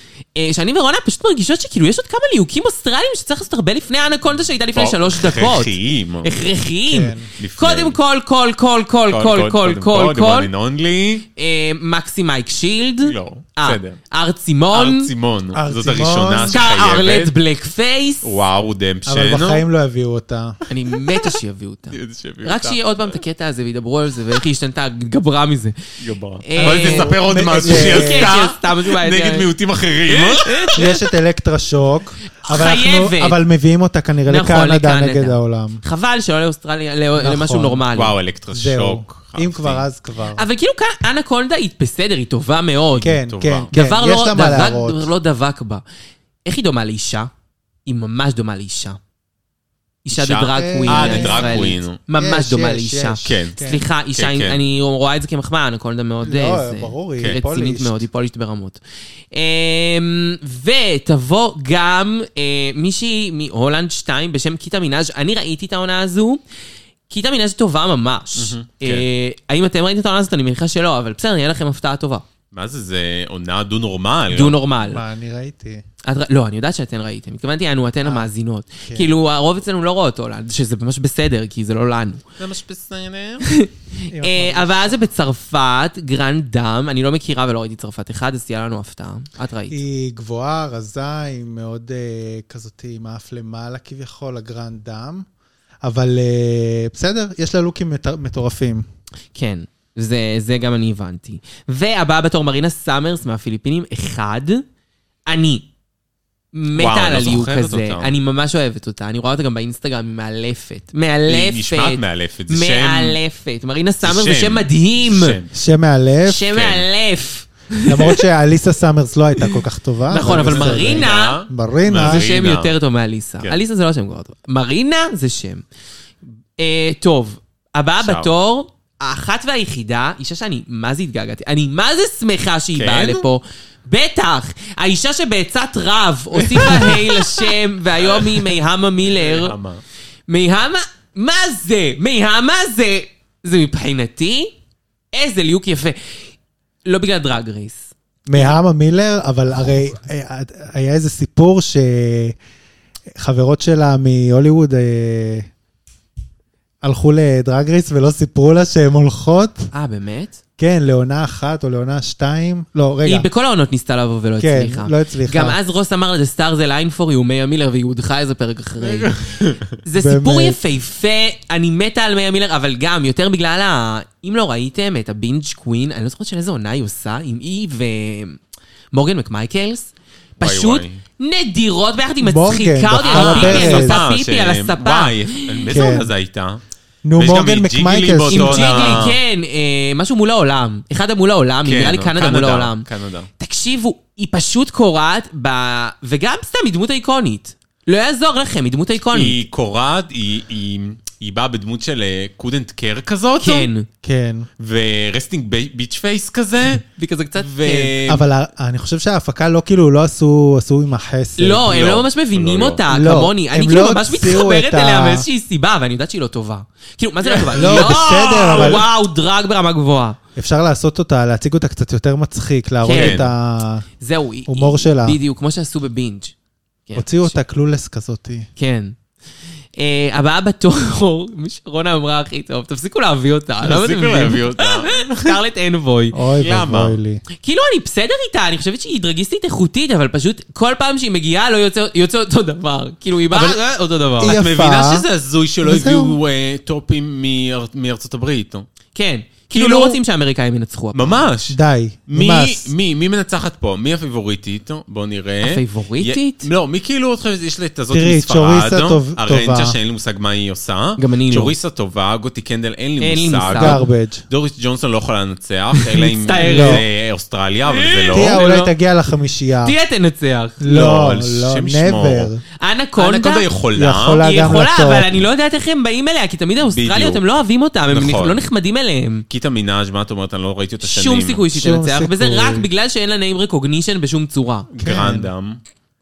אה, שאני ורונה פשוט מרגישות שכאילו יש עוד כמה ליהוקים אוסטרליים שצריך לעשות הרבה לפני האנקונדה שהייתה לפני או, שלוש דקות. הכרחיים. הכרחיים. כן, לפני. קודם כל, כל, כל, כל, כל, כל, כל, כל, אונלי. אה, מקסי מייק שילד. לא, אה, בסדר. ארצימון. ארצימון. ארצימון. זאת הראשונה סקאר ארלט שחייבת. בלק פייס. וואו, דמפשן. אבל בחיים לא יביאו אותה. אני מתה שיביאו אותה. רק שיהיה עוד פעם את הקטע הזה וידברו על זה ואיך היא השתנתה, גברה מזה. אה, אבל תספר עוד אה, משהו אה, שהיא כן, שהיא עשתה עשתה משהו בעייתי. נגד מיעוטים אחרים. יש את אלקטרה שוק. אבל אנחנו- חייבת. אבל מביאים אותה כנראה נכון, לקנדה לקנדה. נגד העולם. חבל שלא לאוסטרליה, לא- נכון. למשהו נורמלי. וואו, אלקטרה זהו. שוק. אם חפתי. כבר, אז כבר. אבל כאילו כאן אנקונדה היא בסדר, היא טובה מאוד. כן, טובה. כן, כן. דבר יש לא, לה מה דבק, להראות. לא דבק בה. איך היא דומה לאישה? היא ממש דומה לאישה. אישה אישה? דה דרג אה, ווין. אה, דה דרג הישראלית. ווין. ממש יש, דומה יש, לאישה. יש. כן. כן. סליחה, אישה, כן. אני רואה את זה כמחמאה, אנקונדה מאוד... אה, לא, זה- ברור, היא היא רצינית פולישט. מאוד, היא פולישט ברמות. אמ, ותבוא גם אה, מישהי מהולנד 2 בשם קיטה מנאז', אני ראיתי את העונה הזו. קיטה מנאז' טובה ממש. אה, כן. האם אתם ראיתם את העונה הזאת? אני מניחה שלא, אבל בסדר, נהיה לכם הפתעה טובה. מה זה, זה עונה דו נורמל. דו נורמל. מה, אני ראיתי. את ר- לא, אני יודעת שאתן ראיתם. התכוונתי, אנו אה, אתן המאזינות. כן. כאילו, הרוב אצלנו לא רואות הולנד, שזה ממש בסדר, כי זה לא לנו. זה ממש בסדר. אה, אבל אז זה בצרפת, גרנד דאם, אני לא מכירה ולא ראיתי צרפת אחד, אז תהיה לנו הפתעה. את ראית. היא גבוהה, רזה, היא מאוד אה, כזאת עם האף למעלה כביכול, הגרנד דם. אבל אה, בסדר, יש לה לוקים מטר- מטורפים. כן, זה, זה גם אני הבנתי. והבאה בתור מרינה סאמרס מהפיליפינים, אחד, אני. מתה וואו, על לא הליהוק זוכרת הזה, אותה. אני ממש אוהבת אותה, אני רואה אותה גם באינסטגרם, היא מאלפת. מאלפת. היא נשמעת מאלפת, זה שם. מאלפת. מרינה סאמר זה שם. שם מדהים. שם. שם מאלף, שם כן. מאלף. למרות שאליסה סאמרס לא הייתה כל כך טובה. נכון, אבל בסדר. מרינה, מרינה, זה מרינה. שם יותר טוב מאליסה. כן. אליסה זה לא שם כבר טוב. מרינה זה שם. אה, טוב, הבאה עכשיו. בתור, האחת והיחידה, אישה שאני, מה זה התגעגעתי? אני מה זה שמחה שהיא כן? באה לפה. בטח, האישה שבעצת רב הוסיפה ה' לשם, והיום היא מיהמה מילר. למה? מיהמה, מה זה? מיהמה זה, זה מבחינתי, איזה ליהוק יפה. לא בגלל דרג רייס. מהמה מילר, אבל הרי אה, היה איזה סיפור שחברות שלה מהוליווד אה, הלכו לדרג רייס ולא סיפרו לה שהן הולכות. אה, באמת? כן, לעונה אחת או לעונה שתיים. לא, רגע. היא בכל העונות ניסתה לבוא ולא כן, הצליחה. לא הצליחה. גם אז רוס אמר לה, The Star זה ליין for you, מאיה מילר, והיא הודחה איזה פרק אחרי. זה סיפור באמת. יפהפה, אני מתה על מאיה מילר, אבל גם, יותר בגלל ה... אם לא ראיתם את הבינג' קווין, אני לא זוכרת של איזה עונה היא עושה, עם היא ומורגן מקמייקלס, וואי, פשוט וואי. נדירות ביחד, היא מורגן, מצחיקה אותי על אה, הפיפי, אני פרז. עושה פיפי על שם. הספה. וואי, באיזה כן. עונה זה הייתה? נו, ויש גם מורגן את ג'יגלי מקמייקלס. עם באותו ג'יגלי, עונה. כן, אה, משהו מול העולם. אחד המול העולם, נראה לי כן, קנדה מול העולם. קנדה. תקשיבו, היא פשוט קורעת ב... וגם סתם היא דמות איקונית. לא יעזור לכם, היא דמות איקונית. היא קורעת, היא- היא- היא באה בדמות של קודנט קר כזאת. כן. כן. ורסטינג ביץ' פייס כזה. והיא כזה קצת... ו... כן. אבל ה- אני חושב שההפקה לא כאילו, לא עשו, עשו עם החסד. לא, הם לא, לא ממש מבינים לא, לא. אותה, לא, כמוני. אני הם כאילו לא ממש הוציאו מתחברת את ה- אליה מאיזושהי סיבה, ואני יודעת שהיא לא טובה. כאילו, מה זה לא טובה? לא, היא בסדר, אבל- וואו, דרג ברמה גבוהה. אפשר לעשות אותה, להציג אותה קצת יותר מצחיק, להראות כן. את ה... זהו, היא... הומור היא- שלה. בדיוק, כמו שעשו בבינג'. כן, הוציאו ש- אותה קלולס כזאתי. כן. אה, הבאה בתור, מי שרונה אמרה הכי טוב, תפסיקו להביא אותה. למה אתם תפסיקו מביאים? לא להביא אותה. סקרלט אנבוי. אוי למה? ואבוי לי. כאילו, אני בסדר איתה, אני חושבת שהיא דרגיסטית איכותית, אבל פשוט כל פעם שהיא מגיעה לא יוצא- יוצא אותו דבר. כאילו, היא באה אה, אותו דבר. היא את יפה. מבינה שזה הזוי שלא וזהו. הביאו אה, טופים מאר- מארצות הברית? נו? כן. כאילו, לא רוצים שהאמריקאים ינצחו. ממש. די, מי, נמאס. מי, מי מנצחת פה? מי הפייבוריטית? בואו נראה. הפייבוריטית? י... לא, מי כאילו, את חושבת, יש לי את הזאת תראי, מספרד, לא? צ'וריסה טוב- הרנצ'ה טובה. שאין לי מושג מה היא עושה. גם אני לא. צ'וריסה טובה, גוטי קנדל אין לי אין לי מושג. מושג. גרבג'. דוריס ג'ונסון לא יכולה לנצח, אלא אם מצטערת. זה אוסטרליה, אבל זה לא. תהיה, לא. אולי תגיע לחמישייה. תהיה תנצח. לא, לא, לא, השם ישמור. never. אנה אנה קונדה? קונדה יכולה. יכולה. היא גם יכולה, לטופ. אבל אני לא יודעת איך הם באים אליה, כי תמיד האוסטרליות בדיוק. הם לא אוהבים אותם, הם נכון. לא נחמדים אליהם. קיטה מנאז', מה את אומרת? אני לא ראיתי אותה שנים. שום סיכוי שהיא שום תנצח, סיכוי. וזה רק בגלל שאין לה name recognition בשום צורה. כן. גרנדם.